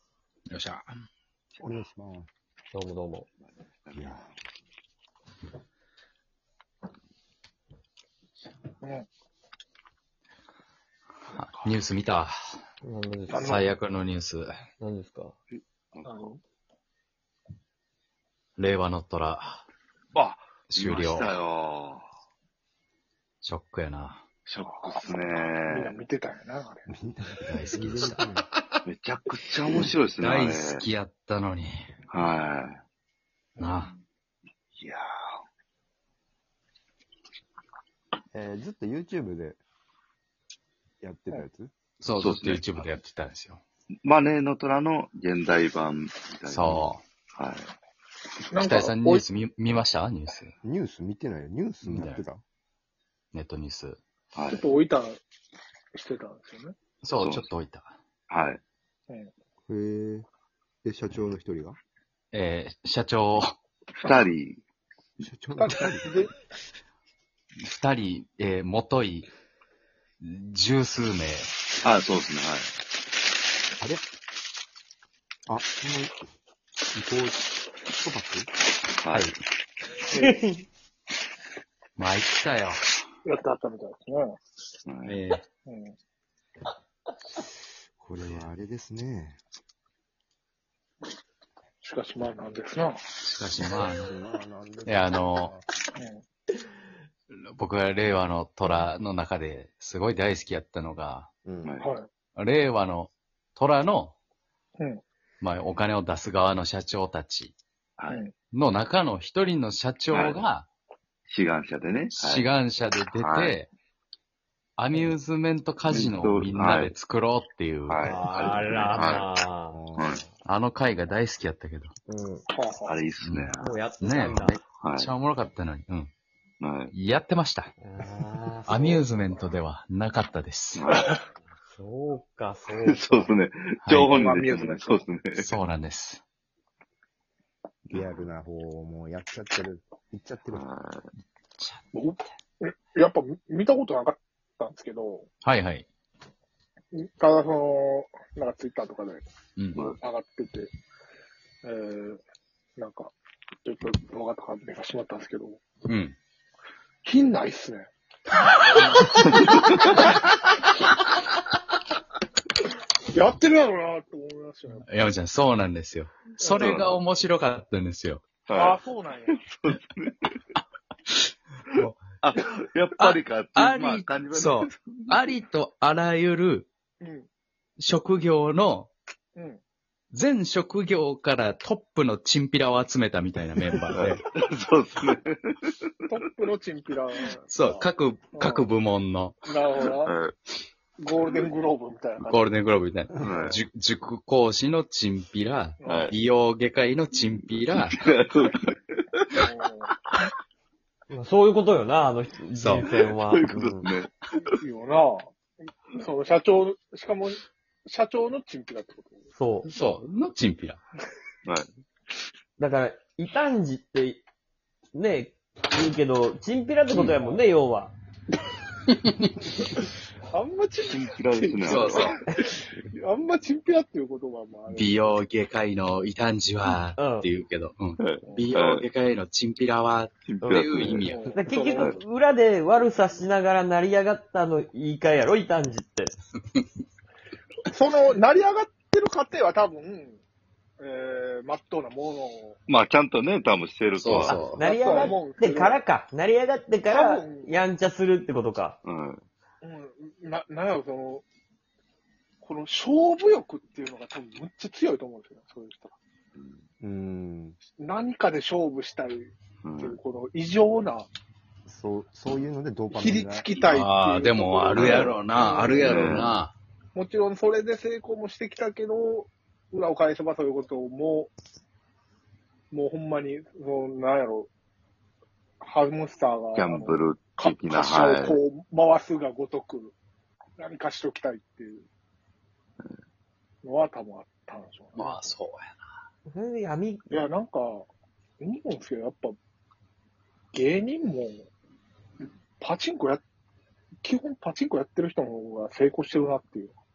よっしゃ。お願いします。どうもどうも。いや、ニュース見た。何ですあかの最悪のニュース。何ですか令和乗ったらあ、終見ま了し。たよ。ショックやな。ショックっすね。みんな見てたんやな、あれ。大好きでした。めちゃくちゃ面白いですね。あ大れ好。きやったのに。は。ないいや えーずっと YouTube でやってたやつ、そう、ずそうっとですね YouTube でやってたんですよ。ーマネーの虎の現代版みたいな。。そうはい。う。北井さんニュース見見ましたニュース。ニュース見てないよ。ニュースになってた。ネットニュース。はちょい。っと置いた、してたんですよね。そ、そううちょっと置いた。はい。へえ。で、社長の一人がえー、社長、二人、社長の一人で、二人、えー、もとい、十数名。あ、そうですね。はい。あ、その、伊藤そばくはい。 参ったよ。やってあったみたいですね。はいえうん。これはあれですね。しかし、まあ、なんですな。ー、しかしまあ、いなんでや、あの、うん。僕が令和の虎の中ですごい大好きやったのが、うん。はいは令和の虎の、い。うん。まあ、お金を出す側の社長たちはい。の中の一人の社長が志願者でね。志はい。願者で出て、はいアミューズメントカジノをみんなで作ろうっていう、はいあらまあ。はいあの回が大好きやったけど、めうん。もはあ、あはあ。れいいっすね。うやってたんだ。ねはっちゃおもろかったのに、うん。い。はい。やってました。あーアミューズメントではなかったです。はそうか、そういそうですね。情報にはいですね。そうですね。そうなんです。リアルな方をもうやっちゃってる。いっちゃってる。はえやっぱ、み見たことなかったんですけど、はいはい。ただ、その、なんか、ツイッターとかでうん。上がってて、えー、なんか、ちょっと動画とか見がしまったんですけど、うん。品ないっす ね。やってるやろうなって思いましたよ。山ちゃん、そうなんですよ。それが面白かったんですよ。い。あはあ、そうなんや。い。やっぱりかっていう、あまああり、感じはねそう。ありとあらゆるうん。職業の、うん。全職業からトップのチンピラを集めたみたいなメンバーで、 そうですね。トップのチンピラ。そう、各、各部門のなるほどな。はゴールデングローブみたいなゴ感ールデングローブみたいい。はな、塾塾講師のチンピラ、じ。はい美容外科医のチンピラ、い。まあそういうことよな、あの人そう人選は。そういうことですね。いいよな。その社長、しかも、社長のチンピラってことそう。そう、のチンピラ。だから、異端児って、ね、言うけど、チンピラってことやもんね、要は。あんまチンチンピラですね。そうそう。ピ ラ、あんまチンピラっていう言葉もある。美容外科医の異端児は、って言うけど、うんはい美容外科医のチンピラは、チンピラですっていう意味ね。やうんだから結局、裏で悪さしながら成り上がったの言い換えやろ、異端児って。その、成り上がってる過程は多分、えー、まっとうなものを、まあ、ちゃんとね、多分してるとそうは。そう。成り上がってからか。成り上がってから、やんちゃするってことか。うん。うん、な、なんやろ、その、この勝負欲っていうのが多分むっちゃ強いと思うんですよね、そういう人は。うーん。何かで勝負したいってうんいう、この異常な、そう、そういうのでドーパミ切ンりがつ。きたいっていう。ああ、でもあるやろうな、あるやろうな。もちろんそれで成功もしてきたけど、裏を返せばそういうことをもう、もうほんまに、その、なんやろ、ハムスターが、ギャンブルか的な、歌詞はい。をこう回すがごとく、何かしときたいっていうのは多分あったんでしょうね。まあ、そうやそれで闇、いや、なんか、思うんですけど、やっぱ、芸人も、パチンコやっ基本パチンコやってる人の方が成功してるなっていう。